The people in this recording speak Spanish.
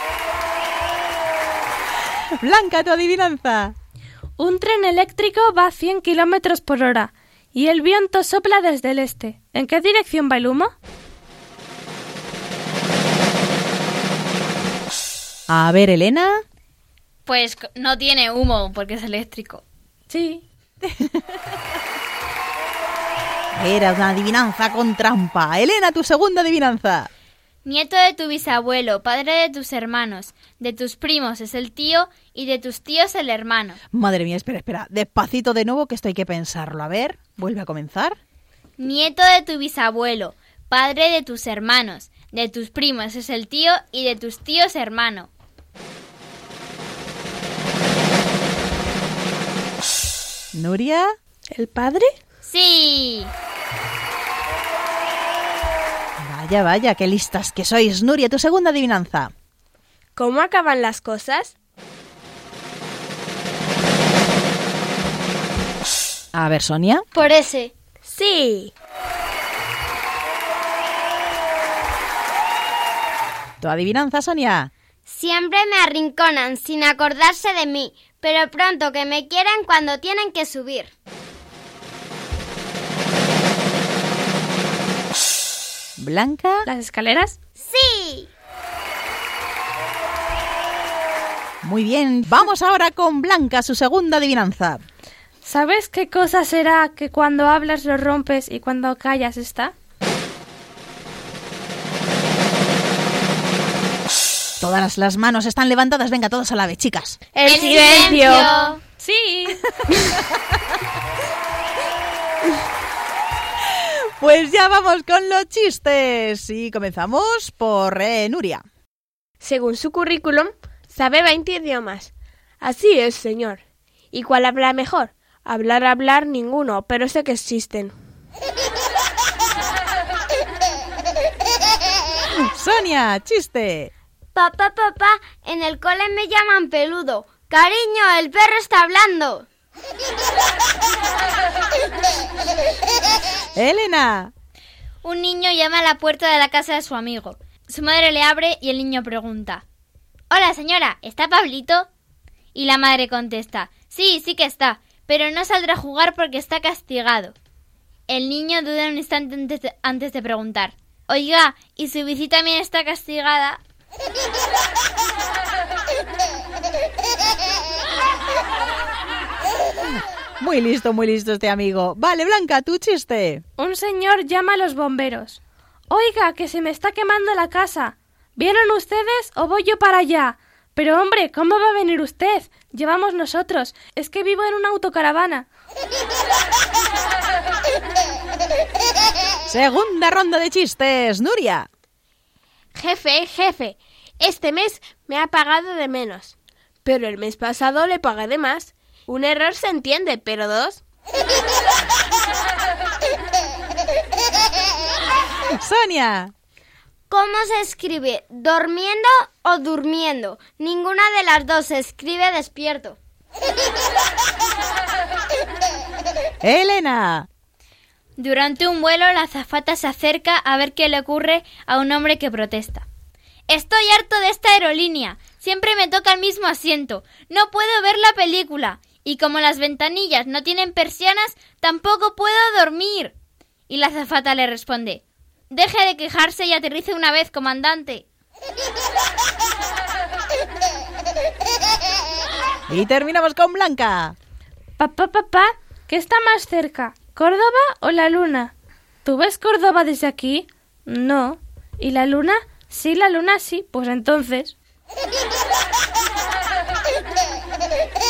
Blanca, tu adivinanza. Un tren eléctrico va a 100 kilómetros por hora y el viento sopla desde el este. ¿En qué dirección va el humo? A ver, Elena. Pues no tiene humo porque es eléctrico. Sí. Era una adivinanza con trampa. Elena, tu segunda adivinanza. Nieto de tu bisabuelo, padre de tus hermanos, de tus primos es el tío y de tus tíos el hermano. Madre mía, espera, espera. Despacito de nuevo que esto hay que pensarlo. A ver, vuelve a comenzar. Nieto de tu bisabuelo, padre de tus hermanos, de tus primos es el tío y de tus tíos hermano. Nuria. ¿El padre? Sí. Vaya, vaya, qué listas que sois. Nuria, tu segunda adivinanza. ¿Cómo acaban las cosas? A ver, Sonia. Por ese. Sí. Tu adivinanza, Sonia. Siempre me arrinconan sin acordarse de mí, pero pronto que me quieren cuando tienen que subir. Blanca. ¿Las escaleras? Sí. Muy bien. Vamos ahora con Blanca, su segunda adivinanza. ¿Sabes qué cosa será que cuando hablas lo rompes y cuando callas está? Todas las manos están levantadas. Venga, todos a la vez, chicas. El, silencio. Sí. Pues ya vamos con los chistes. Y comenzamos por eh, Nuria. Según su currículum, sabe 20 idiomas. Así es, señor. ¿Y cuál habla mejor? Hablar, hablar, ninguno, pero sé que existen. Sonia, chiste. Papá, papá, en el cole me llaman peludo. Cariño, el perro está hablando. Elena. Un niño llama a la puerta de la casa de su amigo. Su madre le abre y el niño pregunta Hola señora, ¿está Pablito? Y la madre contesta Sí, sí que está, pero no saldrá a jugar porque está castigado. El niño duda un instante antes de, antes de preguntar Oiga, ¿y su bici también está castigada? Muy listo, muy listo este amigo. Vale, Blanca, tu chiste. Un señor llama a los bomberos. Oiga, que se me está quemando la casa. ¿Vieron ustedes o voy yo para allá? Pero hombre, ¿cómo va a venir usted? Llevamos nosotros. Es que vivo en una autocaravana. Segunda ronda de chistes. Nuria. Jefe, jefe, este mes me ha pagado de menos. Pero el mes pasado le pagué de más. Un error se entiende, pero dos. Sonia. ¿Cómo se escribe? ¿Dormiendo o durmiendo? Ninguna de las dos se escribe despierto. Elena. Durante un vuelo, la azafata se acerca a ver qué le ocurre a un hombre que protesta. Estoy harto de esta aerolínea. Siempre me toca el mismo asiento. No puedo ver la película. Y como las ventanillas no tienen persianas, tampoco puedo dormir. Y la azafata le responde Deje de quejarse y aterrice una vez, comandante. Y terminamos con Blanca. Papá, papá, ¿qué está más cerca? ¿Córdoba o la luna? ¿Tú ves Córdoba desde aquí? No. ¿Y la luna? Sí, la luna sí. Pues entonces.